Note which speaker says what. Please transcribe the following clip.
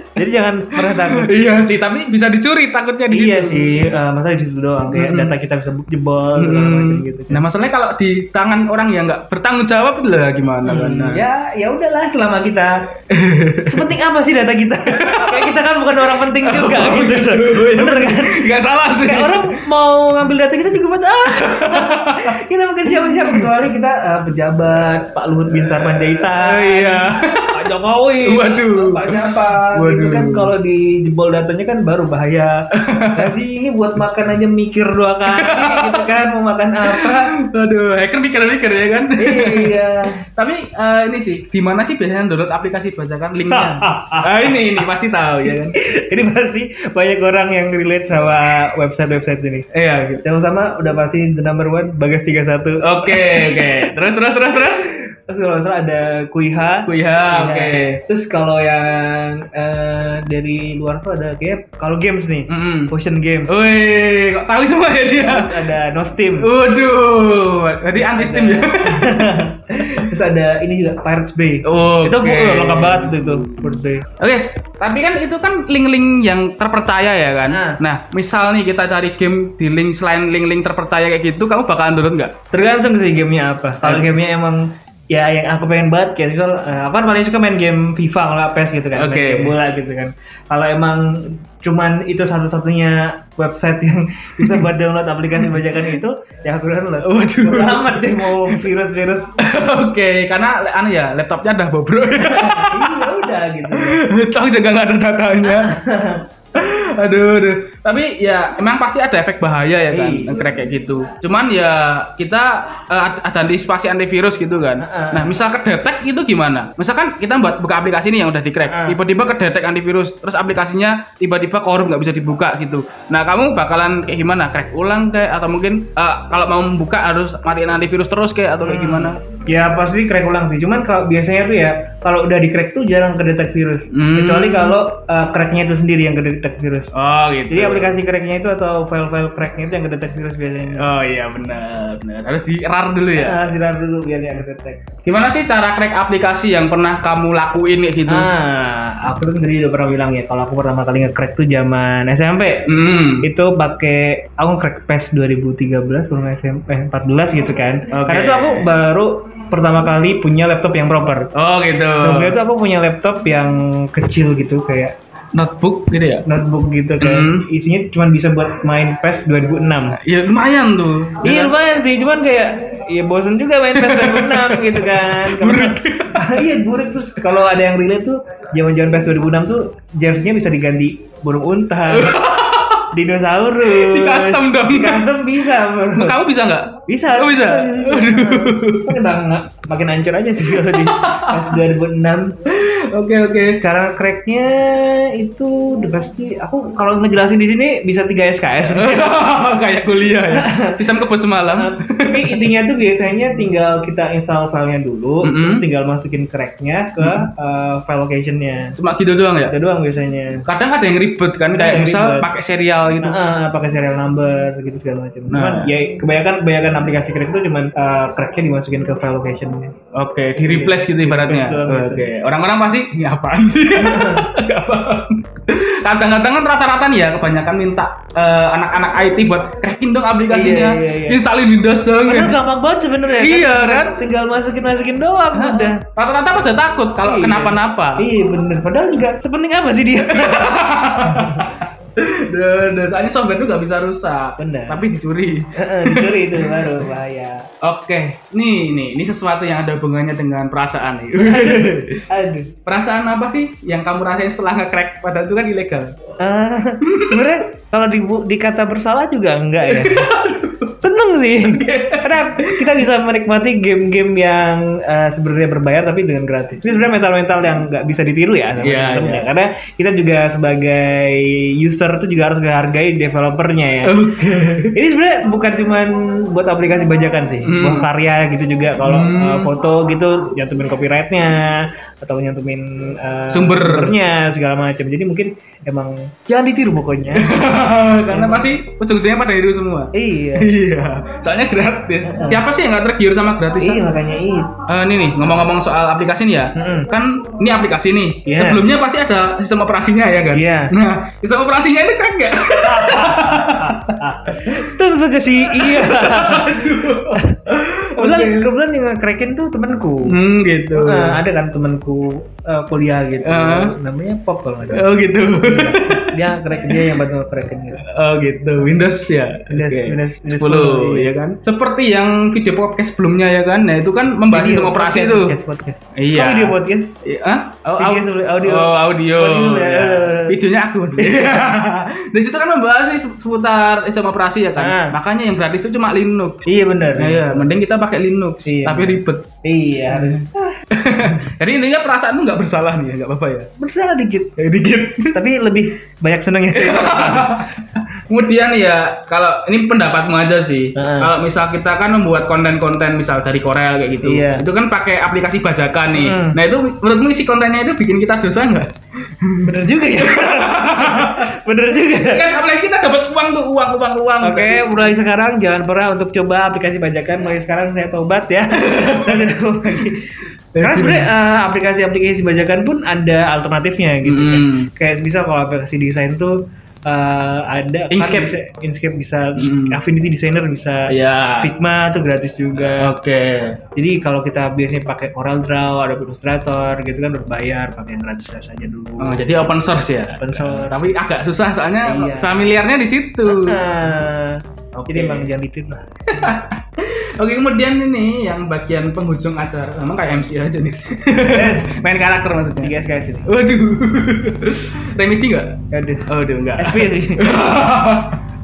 Speaker 1: Jadi jangan pernah takut.
Speaker 2: iya sih, tapi bisa dicuri takutnya di
Speaker 1: iya
Speaker 2: situ.
Speaker 1: sih, eh, masalah di situ doang
Speaker 2: Gitu.
Speaker 1: kayak
Speaker 2: Mm-mm.
Speaker 1: data kita bisa jebol segala macam
Speaker 2: Hmm.
Speaker 1: gitu.
Speaker 2: Nah, masalahnya kalau di tangan orang yang nggak bertanggung jawab itu lah gimana kan? Nah.
Speaker 1: Ya, ya udahlah selama kita. Sepenting apa sih data kita? Kayak kita kan bukan orang penting juga gitu. Bener kan?
Speaker 2: Nggak salah sih.
Speaker 1: Kayak orang mau ngambil data kita juga buat ah. kita bukan siapa-siapa kecuali kita eh, pejabat Pak Luhut bin Sarpanjaitan.
Speaker 2: Oh, iya.
Speaker 1: Pak Pak Jokowi,
Speaker 2: Waduh.
Speaker 1: Pak siapa? Itu
Speaker 2: Waduh.
Speaker 1: kan kalau di jebol datanya kan baru bahaya. Nah sih ini buat makan aja mikir dua kali gitu kan mau makan apa?
Speaker 2: Aduh, hacker mikir-mikir ya kan.
Speaker 1: Iya.
Speaker 2: Tapi eh, ini sih, di mana sih biasanya download aplikasi bajakan linknya? ah, ini ini pasti tahu ya kan.
Speaker 1: Ini pasti banyak orang yang relate sama website-website ini.
Speaker 2: Iya gitu.
Speaker 1: Yang pertama udah pasti the number one Bagas 31.
Speaker 2: Oke, oke. Terus terus terus terus.
Speaker 1: Terus kalau nggak salah ada Kuiha.
Speaker 2: Kuiha,
Speaker 1: Iya.
Speaker 2: oke.
Speaker 1: Terus kalau yang eh, dari luar tuh ada kayak kalau games nih,
Speaker 2: Mm-mm.
Speaker 1: Ocean Games.
Speaker 2: Oh, Wih, kok tahu semua ya dia.
Speaker 1: Terus ada
Speaker 2: Oh,
Speaker 1: Nostim.
Speaker 2: Waduh, jadi anti steam
Speaker 1: Iya.
Speaker 2: ya.
Speaker 1: Terus ada ini juga Pirates Bay.
Speaker 2: Oh, Oke.
Speaker 1: Itu full lengkap banget tuh itu Pirates Bay.
Speaker 2: Oke, tapi kan itu kan link-link yang terpercaya ya kan.
Speaker 1: Nah.
Speaker 2: Nah, misal nih kita cari game di link selain link-link terpercaya kayak gitu, kamu bakalan download nggak?
Speaker 1: Tergantung sih gamenya apa. Kalau gamenya emang ya yang aku pengen banget kayak misal eh, apa paling suka main game FIFA kalau nggak PES gitu kan, main
Speaker 2: Oke.
Speaker 1: game bola gitu kan. Kalau emang cuman itu satu-satunya website yang bisa buat download aplikasi bajakan itu, ya aku download.
Speaker 2: Waduh.
Speaker 1: Bodo amat deh mau virus-virus.
Speaker 2: Oke, karena anu ya, laptopnya udah bobrok.
Speaker 1: Iya udah gitu.
Speaker 2: Laptop juga nggak ada datanya. aduh, aduh. Tapi ya emang pasti ada efek bahaya ya kan,
Speaker 1: Iya.
Speaker 2: crack kayak gitu. Cuman ya kita eh, ad- ada antisipasi antivirus gitu kan.
Speaker 1: Heeh.
Speaker 2: Nah, misal kedetek itu gimana? Misalkan kita buat buka aplikasi ini yang udah di-crack,
Speaker 1: Heeh.
Speaker 2: tiba-tiba kedetek antivirus, terus aplikasinya tiba-tiba korup nggak bisa dibuka gitu. Nah, kamu bakalan kayak gimana? Crack ulang kayak atau mungkin eh, kalau mau membuka harus matiin antivirus terus kayak atau kayak gimana?
Speaker 1: Ya pasti crack ulang sih. Cuman kalau biasanya tuh ya kalau udah di crack tuh jarang kedetek virus.
Speaker 2: Hmm.
Speaker 1: Kecuali kalau eh, cracknya itu sendiri yang kedetek virus.
Speaker 2: Oh, gitu.
Speaker 1: Jadi aplikasi cracknya itu atau file-file cracknya itu yang kedetek virus biasanya.
Speaker 2: Oh iya benar, benar. Harus di rar dulu ya.
Speaker 1: Ah, sinar dulu biar dia kedetek.
Speaker 2: Gimana sih cara crack aplikasi yang pernah kamu lakuin kayak gitu?
Speaker 1: Ah, aku tuh sendiri udah pernah bilang ya kalau aku pertama kali nge-crack tuh zaman SMP.
Speaker 2: Hmm.
Speaker 1: Itu pakai aku nge-crack PES 2013 belum SMP eh, 14 gitu kan.
Speaker 2: Oke.
Speaker 1: Karena tuh aku baru pertama kali punya laptop yang proper.
Speaker 2: Oh gitu.
Speaker 1: Sebelumnya tuh aku punya laptop yang kecil gitu kayak
Speaker 2: Notebook gitu ya?
Speaker 1: notebook gitu kayak
Speaker 2: Hmm.
Speaker 1: isinya cuma bisa buat main PES 2006.
Speaker 2: Ya lumayan tuh.
Speaker 1: Iya
Speaker 2: Ya kan?
Speaker 1: lumayan sih, cuman kayak ya bosen juga main PES 2006 gitu kan. Karena- iya buruk terus kalau ada yang relate tuh zaman-zaman PES 2006 tuh jersey-nya bisa diganti burung unta, dinosaurus.
Speaker 2: Di custom dong.
Speaker 1: Di custom bisa, bro.
Speaker 2: Kamu bisa nggak?
Speaker 1: Bisa. Iya,
Speaker 2: Oh, bisa? Aduh.
Speaker 1: Kan emang makin hancur aja sih kalau di PES 2006
Speaker 2: Oke oke.
Speaker 1: cara cracknya itu udah pasti aku kalau ngejelasin di sini bisa 3 SKS
Speaker 2: Kayak kuliah ya. Bisa kebut
Speaker 1: Ah.
Speaker 2: semalam.
Speaker 1: tapi intinya tuh biasanya tinggal kita install filenya dulu
Speaker 2: Mm-mm.
Speaker 1: terus tinggal masukin cracknya ke eh, file locationnya
Speaker 2: Cuma gitu doang ya.
Speaker 1: itu doang biasanya
Speaker 2: Kadang ada yang ribet kan,
Speaker 1: Ada
Speaker 2: kayak
Speaker 1: yang
Speaker 2: misal
Speaker 1: Iya, ribet.
Speaker 2: pakai serial gitu.
Speaker 1: Nah, pakai serial number gitu segala macam. Cuman
Speaker 2: Nah.
Speaker 1: ya kebanyakan kebanyakan aplikasi crack itu cuman eh, cracknya dimasukin ke file locationnya.
Speaker 2: Oke, di replace gitu ibaratnya.
Speaker 1: Betul, betul.
Speaker 2: Oke, orang-orang pasti ini apaan sih? Nggak paham. Kadang-kadang kan rata-rata nih ya kebanyakan minta eh, anak-anak IT buat crackin dong aplikasinya,
Speaker 1: Iya, iya, iya.
Speaker 2: installin Windows dong.
Speaker 1: Padahal gampang banget sebenarnya.
Speaker 2: Iya, kan?
Speaker 1: Tinggal masukin masukin doang
Speaker 2: Hah?
Speaker 1: udah.
Speaker 2: Rata-rata pada takut kalau
Speaker 1: Iya.
Speaker 2: kenapa-napa.
Speaker 1: Iya bener. Padahal juga sepenting apa sih dia?
Speaker 2: Duh, duh, Soalnya software itu nggak bisa rusak,
Speaker 1: Benar.
Speaker 2: tapi dicuri.
Speaker 1: Heeh, dicuri itu baru bahaya.
Speaker 2: Oke, nih nih, ini sesuatu yang ada hubungannya dengan perasaan nih.
Speaker 1: Aduh.
Speaker 2: perasaan apa sih yang kamu rasain setelah nge-crack? Padahal itu kan ilegal.
Speaker 1: Ah, sebenarnya kalau di, dikata bersalah juga enggak ya. Seneng sih. Karena kita bisa menikmati game-game yang eh, sebenarnya berbayar tapi dengan gratis. Ini sebenarnya mental-mental yang nggak bisa ditiru ya. sama
Speaker 2: Iya,
Speaker 1: teman-teman
Speaker 2: iya.
Speaker 1: ya. Karena kita juga sebagai user tuh juga harus menghargai developernya ya.
Speaker 2: Oke.
Speaker 1: Ini sebenarnya bukan cuman buat aplikasi bajakan sih,
Speaker 2: Hmm.
Speaker 1: buat karya gitu juga. Kalau
Speaker 2: Hmm.
Speaker 1: eh, foto gitu nyantumin copyrightnya atau nyantumin eh,
Speaker 2: Sumber.
Speaker 1: sumbernya segala macam. Jadi mungkin emang jangan ditiru pokoknya.
Speaker 2: karena pasti ujung-ujungnya pada itu semua
Speaker 1: iya,
Speaker 2: iya soalnya gratis siapa sih yang nggak tergiur sama
Speaker 1: iya
Speaker 2: gratisan
Speaker 1: makanya itu.
Speaker 2: Eh, ini nih ngomong-ngomong soal aplikasi nih ya
Speaker 1: Mm-mm.
Speaker 2: kan ini aplikasi nih
Speaker 1: Iya.
Speaker 2: sebelumnya pasti ada sistem operasinya ya kan
Speaker 1: Iya.
Speaker 2: nah sistem operasinya ini keren nggak
Speaker 1: Tentu saja sih iya.
Speaker 2: Aduh.
Speaker 1: Kebetulan kebetulan yang nge-crackin tuh temanku. Ah,
Speaker 2: hmm gitu
Speaker 1: Nah, ada kan temanku eh, kuliah gitu.
Speaker 2: Ah.
Speaker 1: Namanya Pop kalau nggak ada.
Speaker 2: oh gitu
Speaker 1: dia crack dia yang bantu crackin gitu.
Speaker 2: Oh gitu, Windows ya.
Speaker 1: Windows-
Speaker 2: Oke.
Speaker 1: Windows- Windows iya.
Speaker 2: 10,
Speaker 1: 10,
Speaker 2: ya kan. Seperti yang video podcast sebelumnya ya kan. Nah, itu kan membahas
Speaker 1: Video
Speaker 2: tentang operasi
Speaker 1: podcast,
Speaker 2: itu.
Speaker 1: podcast, podcast.
Speaker 2: Iya.
Speaker 1: Kok video podcast?
Speaker 2: Iya, Hah? Oh,
Speaker 1: Video
Speaker 2: au-
Speaker 1: sebelum- audio.
Speaker 2: Oh, audio.
Speaker 1: Audio, Iya. ya.
Speaker 2: Ya. Videonya aku maksudnya. Di situ kan membahas nih se- seputar sistem operasi ya kan.
Speaker 1: Ah.
Speaker 2: Makanya yang gratis itu cuma Linux.
Speaker 1: Iya benar.
Speaker 2: Nah, ya, mending kita pakai Linux,
Speaker 1: Iya.
Speaker 2: tapi ribet.
Speaker 1: Iya harus.
Speaker 2: Jadi intinya perasaanmu nggak bersalah nih, ya, nggak apa-apa ya.
Speaker 1: Bersalah dikit.
Speaker 2: Ya, dikit.
Speaker 1: Tapi lebih banyak ya. senengnya.
Speaker 2: Kemudian ya kalau ini pendapatmu aja sih.
Speaker 1: Heeh.
Speaker 2: Kalau misal kita kan membuat konten-konten misal dari Korea kayak gitu,
Speaker 1: Iya.
Speaker 2: itu kan pakai aplikasi bajakan nih.
Speaker 1: Hmm.
Speaker 2: Nah itu menurutmu isi kontennya itu bikin kita dosa nggak?
Speaker 1: bener juga ya. bener juga.
Speaker 2: kan apalagi kita dapat uang tuh uang uang uang. kan?
Speaker 1: Oke, mulai sekarang jangan pernah untuk coba aplikasi bajakan. Mulai sekarang saya tobat ya. Dan itu lagi. Karena sebenarnya eh, aplikasi-aplikasi bajakan pun ada alternatifnya gitu. kan.
Speaker 2: Mm.
Speaker 1: Kayak bisa kalau aplikasi desain tuh eh, ada kan
Speaker 2: Inkscape.
Speaker 1: bisa, Inkscape Mm-hmm. Iya. bisa,
Speaker 2: Mm.
Speaker 1: Affinity Designer bisa,
Speaker 2: Ya.
Speaker 1: Figma tuh gratis juga.
Speaker 2: Oke.
Speaker 1: Jadi kalau kita biasanya pakai Oral Draw, ada Illustrator gitu kan berbayar, pakai yang gratis saja dulu.
Speaker 2: Oh, jadi open source ya.
Speaker 1: Open source.
Speaker 2: Tapi agak susah soalnya
Speaker 1: Iya.
Speaker 2: familiarnya di situ.
Speaker 1: Nah,
Speaker 2: Oke.
Speaker 1: Jadi emang jangan ditiru lah.
Speaker 2: Oke kemudian ini yang bagian penghujung acara sama kayak MC aja nih.
Speaker 1: Yes.
Speaker 2: Main karakter maksudnya.
Speaker 1: Tiga guys ini.
Speaker 2: Waduh. Remisi nggak?
Speaker 1: Aduh.
Speaker 2: Oh, udah enggak.
Speaker 1: SP sih.